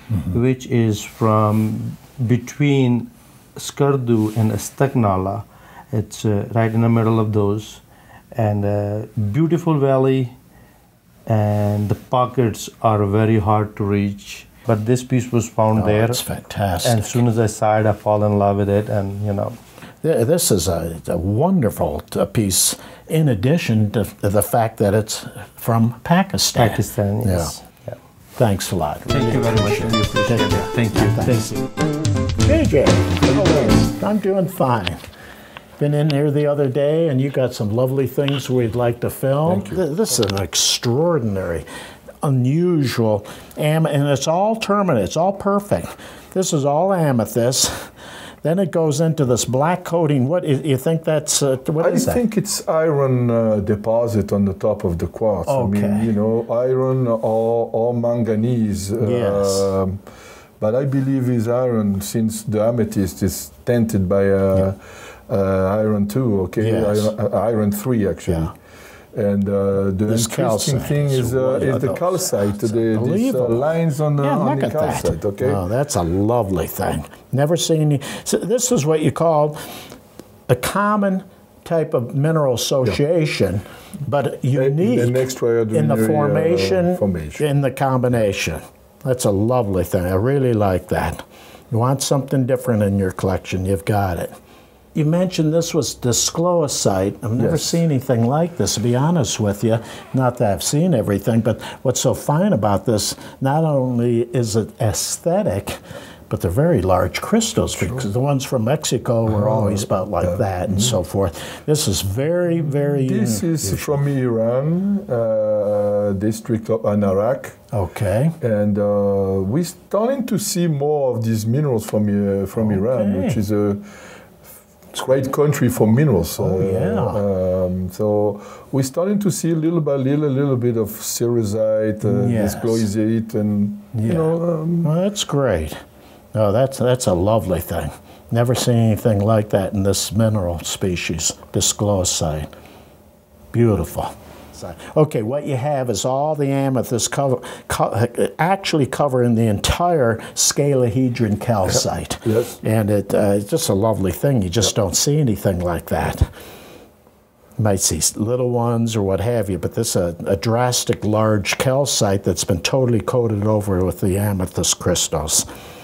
which is from between Skardu and Stak Nala. It's uh, right in the middle of those, and uh, beautiful valley. And the pockets are very hard to reach. But this piece was found Oh, there, it's fantastic. and as soon as I saw it, I fall in love with it, and you know, This is a, a wonderful uh, piece, in addition to the fact that it's from Pakistan. Pakistan. Yes. Yeah. Thanks a lot. Thank you very much. We appreciate it. Thank you. Thanks. Thank JJ, how are you? I'm doing fine. Been in here the other day, and you got some lovely things we'd like to film. Th- This is an extraordinary unusual, am- and it's all terminate. It's all perfect. This is all amethyst. Then it goes into this black coating. What you you think that's? Uh, what I is that? think it's iron uh, deposit on the top of the quartz. Okay. I mean, you know, iron or, or manganese. Yes. um, but I believe it's iron since the amethyst is tinted by uh, uh, iron two. Okay, Yes. iron, uh, iron three actually. Yeah. And uh, the This interesting calcite thing is uh, is the calcite, the, these uh, lines on the, Yeah, on the at that. calcite. Okay. Oh, that's a lovely thing. Never seen any. So this is what you call a common type of mineral association, but unique extraordinary, in the uh, formation, formation. in the combination. That's a lovely thing. I really like that. You want something different in your collection, you've got it. You mentioned this was descloizite. I've never Yes. seen anything like this, to be honest with you. Not that I've seen everything, but what's so fine about this, not only is it aesthetic, but they're very large crystals because the ones from Mexico were Uh-huh. always about like that and so forth. This is very, very. This is from Iran, uh, district of Anarak. Okay. and uh, we're starting to see more of these minerals from uh, from Iran, which is a great country for minerals. Oh, yeah. Um, so we're starting to see little by little, a little bit of cerussite, uh, Yes. descloizite, and Yeah. you know. Um, Well, that's great. No, that's that's a lovely thing. Never seen anything like that in this mineral species, descloizite. Beautiful. Okay, what you have is all the amethyst cover, co- actually covering the entire scalenohedron calcite. Yes. And it, uh, it's just a lovely thing. You just don't see anything like that. You might see little ones or what have you, but this is a, a drastic large calcite that's been totally coated over with the amethyst crystals.